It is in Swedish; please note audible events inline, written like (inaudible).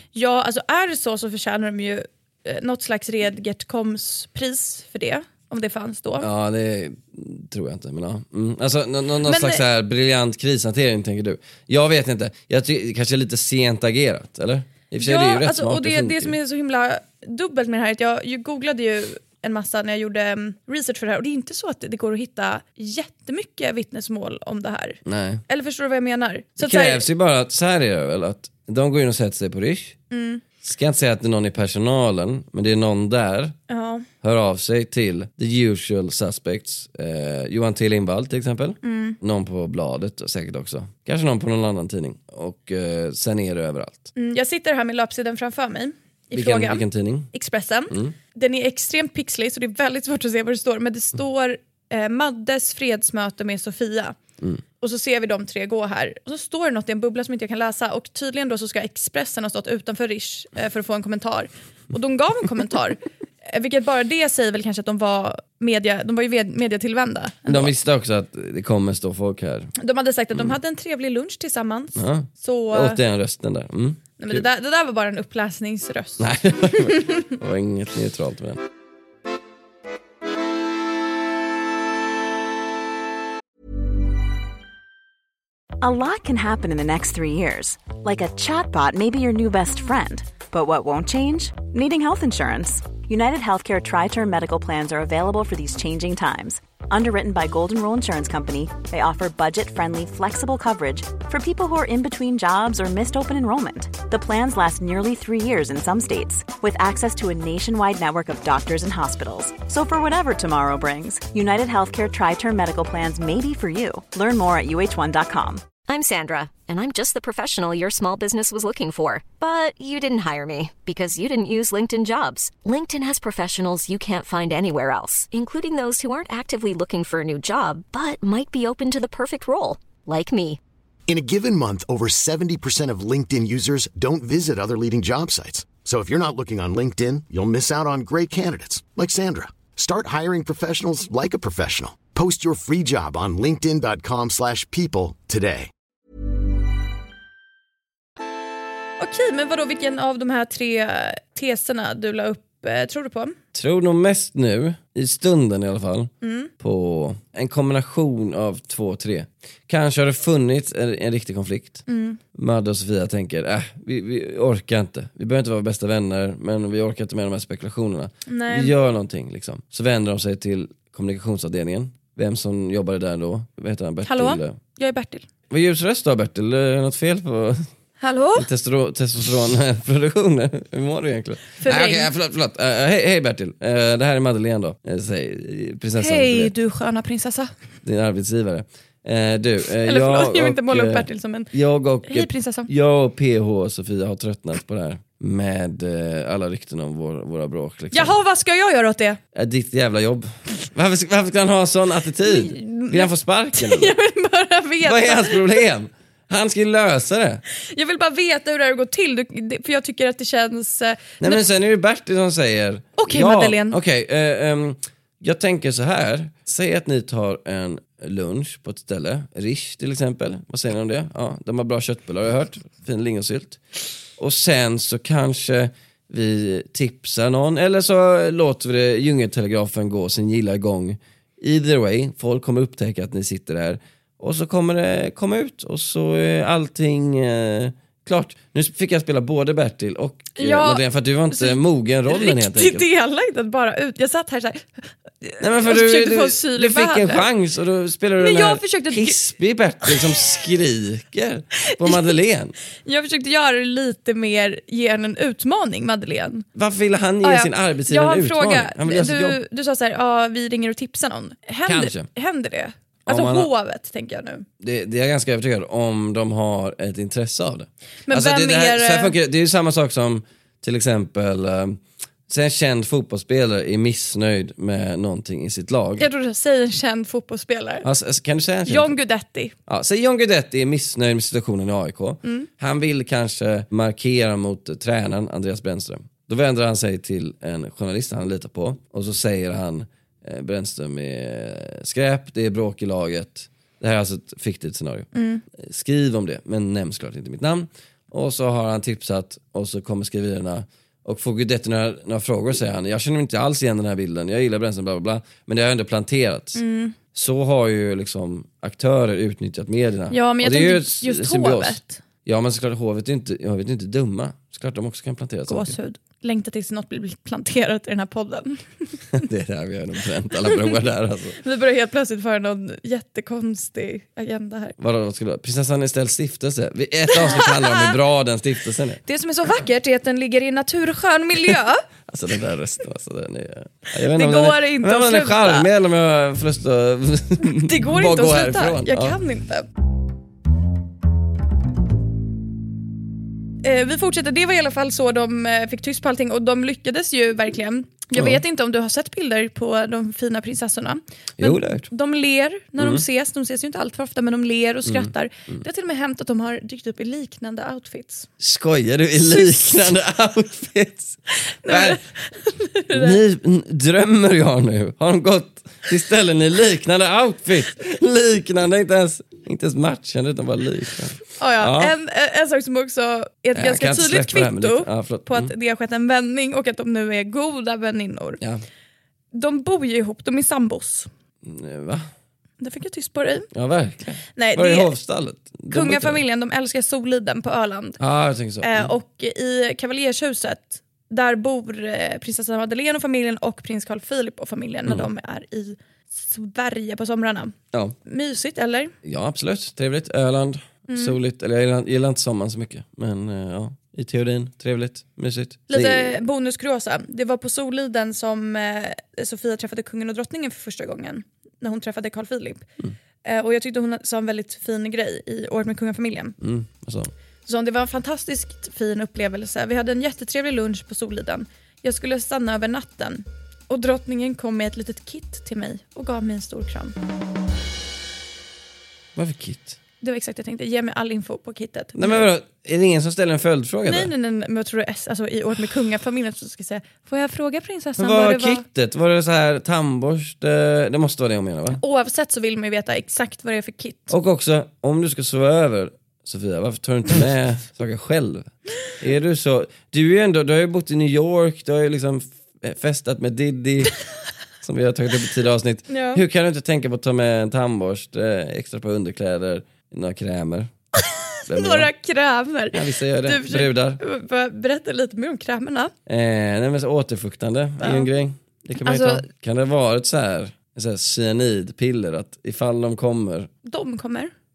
Ja, alltså är det så så förtjänar de ju eh, något slags Redgert Koms pris för det. Om det fanns då. Ja, det tror jag inte. Men, ja. mm. alltså, nå- nå- någon Men- eh, slags så här briljant krishantering tänker du. Jag vet inte, jag tycker det kanske är lite sent agerat, eller? I och för sig är det ju rätt smart. alltså, och det, funkar det som ju. är så himla dubbelt med det här är att jag ju googlade ju en massa när jag gjorde mm, research för det här och det är inte så att det går att hitta jättemycket vittnesmål om det här. Nej. Eller förstår du vad jag menar? Så Det att så här, krävs ju bara att, så här är det väl, att de går in och sätter sig på Rish. Mm. Ska inte säga att det är någon i personalen, men det är någon där. ja, Hör av sig till the usual suspects. Eh, Johan T Lindvall till exempel. Mm. Någon på Bladet och säkert också. Kanske någon på någon annan tidning. Och eh, sen är det överallt. mm, jag sitter här med löpsedeln framför mig i Vilken, frågan. vilken tidning? Expressen. Mm. Den är extremt pixlig så det är väldigt svårt att se vad det står. Men det står eh, Maddes fredsmöte med Sofia. Mm. Och så ser vi de tre gå här. Och så står det något i en bubbla som inte jag kan läsa och tydligen då så ska Expressen ha stått utanför Rish eh, för att få en kommentar. Och de gav en kommentar. Eh, Vilket bara det säger väl kanske att de var, media, de var ju ved- mediatillvända. De visste också att det kommer stå folk här. De hade sagt att de hade en trevlig lunch tillsammans. Mm. Ja. Så Återigen rösten där. Mm. nej, men det, där, det där var bara en uppläsningsröst. Nej, det var inget neutralt med den. A lot can happen in the next three years. Like a chatbot may be your new best friend. But what won't change? Needing health insurance. United Healthcare Tri Term Medical Plans are available for these changing times. Underwritten by Golden Rule Insurance Company, they offer budget friendly, flexible coverage for people who are in between jobs or missed open enrollment. The plans last nearly three years in some states, with access to a nationwide network of doctors and hospitals. So, for whatever tomorrow brings, United Healthcare Tri Term Medical Plans may be for you. Learn more at uh1.com. I'm Sandra, and I'm just the professional your small business was looking for. But you didn't hire me because you didn't use LinkedIn jobs. LinkedIn has professionals you can't find anywhere else, including those who aren't actively looking for a new job but might be open to the perfect role, like me. In a given month, over 70% of LinkedIn users don't visit other leading job sites. So if you're not looking on LinkedIn, you'll miss out on great candidates like Sandra. Start hiring professionals like a professional. Post your free job on linkedin.com/people slash people today. Okej, men vadå, vilken av de här tre eh, teserna du la upp eh, tror du på? Tror nog mest nu, i stunden i alla fall, Mm. på en kombination av två, tre. Kanske har det funnits en, en riktig konflikt. Mm. Madde och Sofia tänker, äh, vi, vi orkar inte. Vi behöver inte vara bästa vänner, men vi orkar inte med de här spekulationerna. Nej. Vi gör någonting liksom. Så vänder de sig till kommunikationsavdelningen. Vem som jobbade där då? Vad heter han? Bertil? Hallå? Jag är Bertil. Vad ljus röst du har Bertil, är det något fel på Hallå? Testo- testosteronproduktionen. (laughs) Hur mår du egentligen? Förvrängd. Nej, okej, förlåt, förlåt. Eh, hej, hej Bertil, Eh, det här är Madeleine då, Eh, säg, prinsessan, Hej du du sköna prinsessa. vet, din arbetsgivare. Eh, du, eh, Eller jag, förlåt, jag vill inte och, måla upp eh, Bertil som en... Jag och, Hej prinsessan. jag och PH och Sofia har tröttnat på det här med eh, alla rykten om vår, våra bråk. Liksom. Jaha, vad ska jag göra åt det? Eh, ditt jävla jobb. Varför, ska- varför ska han ha sån attityd? Vill han få sparken? eller? (laughs) Jag vill bara Vad är veta, hans problem? Han ska ju lösa det. jag vill bara veta hur det här går till, du, det, för jag tycker att det känns... eh, Nej men sen är det Bertil som säger... Okej, Madeleine. Okej, eh, ehm, jag tänker så här. Säg att ni tar en lunch på ett ställe, Rish till exempel. Vad säger ni om det? Ja, de har bra köttbullar har jag hört. Fin lingonsylt. Och sen så kanske vi tipsar någon eller så låter vi det djungeltelegrafen gå sin gilla gång. Either way, folk kommer upptäcka att ni sitter där och så kommer det komma ut och så är allting eh, klart, nu fick jag spela både Bertil och eh, Ja, Madeleine för att du var Alltså, inte mogen rollen helt Riktigt enkelt. elakt att bara ut. Jag satt här såhär, Nej, men för jag du, försökte få du, asyl du i fick en världen. chans och då spelade du Men den jag här försökte- hispig Bertil som skriker (laughs) på Madeleine. jag försökte göra det lite mer, ge henne en utmaning Madeleine. Varför ville han ge Ja, ja. sin Jag arbetsgivare har en en utmaning? alltså, fråga. Han ville göra sitt jobb. Du, du sa såhär, ja vi ringer och tipsar någon. Kanske. Händer, händer det? Alltså man har- hovet tänker jag nu. Det, det är jag ganska övertygad om de har ett intresse av det. Alltså, Men vem det, det, här, är så här det? funkar, det är ju samma sak som till exempel, eh, säg en känd fotbollsspelare är missnöjd med någonting i sitt lag. Jag trodde, säg en känd fotbollsspelare. Alltså, alltså, kan du säga en känd? John Guidetti. Ja, säg John Guidetti är missnöjd med situationen i AIK. Han vill kanske markera mot eh, tränaren Andreas Brännström. Då vänder han sig till en journalist han litar på och så säger han eh, Brännström är skräp, det är bråk i laget. Det här är alltså ett fiktivt scenario. Skriv om det, men nämn såklart inte mitt namn. Och så har han tipsat och så kommer skriverierna och får Guidetti några, några frågor säger han, jag känner inte alls igen den här bilden, jag gillar Brännström bla bla bla, men det har ändå planterats. Mm. Så har ju liksom aktörer utnyttjat medierna. Ja men jag Och det är ju tänkte ett just symbios. hovet. Ja men såklart hovet är ju inte, hovet är ju inte dumma. Såklart de också kan plantera saker. Gåshud. Längtar tills något blir planterat i den här podden. (laughs) (laughs) det är där vi har nog bränt alla broar där alltså. Vi börjar helt plötsligt föra någon jättekonstig agenda här. Vadå, vad skulle det vara? Prinsessan Estelles stiftelse? Vi- Ett avsnitt handlar om hur bra den stiftelsen är. Det som är så vackert är att den ligger i en naturskön miljö. (laughs) Alltså den där rösten alltså, den är... Jag vet Det om går den är, inte jag att vet om den är sluta. charmig eller om jag får lust att Det går bara inte gå att sluta. härifrån. Jag Ja. kan inte. Eh, vi fortsätter, det var i alla fall så de eh, fick tyst på allting och de lyckades ju verkligen. Jag Ja. vet inte om du har sett bilder på de fina prinsessorna. Men Jo det har jag gjort. Mm. De ler när de ses, de ses ju inte alltför ofta men de ler och skrattar. Det har till och med hänt att de har dykt upp i liknande outfits. (laughs) Skojar du i Sys. liknande outfits? Nej, ni, n- drömmer jag nu? Har de gått till ställen i liknande outfits? Liknande, inte ens, inte ens matchande utan bara liknande. Ah, ja. Ja. Eh, En, en- en sak som också är ett jag kan ganska inte tydligt släppa det här med kvitto lite- ja, förlåt. på att Mm. det har skett en vändning och att de nu är goda väninnor. Ja. De bor ju ihop, de är sambos. Mm, Va? Där fick jag tyst på dig. Ja verkligen. Nej, Var det är är hovstallet? De brukar- kungafamiljen, de älskar Soliden på Öland. Ja, jag tänker så. Eh, och i kavaljershuset, där bor eh, prinsessan Madeleine och familjen och prins Carl Philip och familjen när de är i Sverige på somrarna. Ja. Mysigt eller? ja, absolut. Trevligt. Öland, Mm. soligt. Eller jag gillar, gillar inte sommaren så mycket. Men eh, ja, i teorin, trevligt, mysigt. Lite bonus kuriosa. Det var på Soliden som eh, Sofia träffade kungen och drottningen för första gången. När hon träffade Carl Philip. Eh, och jag tyckte hon sa en väldigt fin grej i året med kungafamiljen. Mm, alltså. Så det var en fantastiskt fin upplevelse. Vi hade en jättetrevlig lunch på Soliden. Jag skulle stanna över natten. Och drottningen kom med ett litet kit till mig och gav mig en stor kram. Varför Kit? Det var exakt det jag tänkte. Ge mig all info på kittet. Nej men vadå, är det ingen som ställer en följdfråga Mm. nej, där? nej, nej, nej. Men jag tror det är, alltså, i året med kungafamiljen så ska jag säga, får jag fråga prinsessan Men vad vad var det var? kittet? Var det så här tandborste? Det måste vara det hon menar va? Oavsett så vill man ju veta exakt vad det är för kit. Och också, om du ska sova över Sofia, varför tar du (laughs) inte med saker själv? Är du så... Du, är ju ändå, du har ju bott i New York, du har ju liksom f- festat (laughs) med Diddy, som vi har tagit upp i tidigare avsnitt. Ja. Hur kan du inte tänka på att ta med en tandborste, eh, extra på underkläder, några krämer? Vem är jag? Några krämer. Ja, vissa gör det. Du- Brudar. Bara Berätta lite mer om krämerna. Eh, nej men så återfuktande är ju en grej. Det kan, man ju Alltså- ta. kan det ha varit så här, så här cyanidpiller att ifall de kommer, De kommer.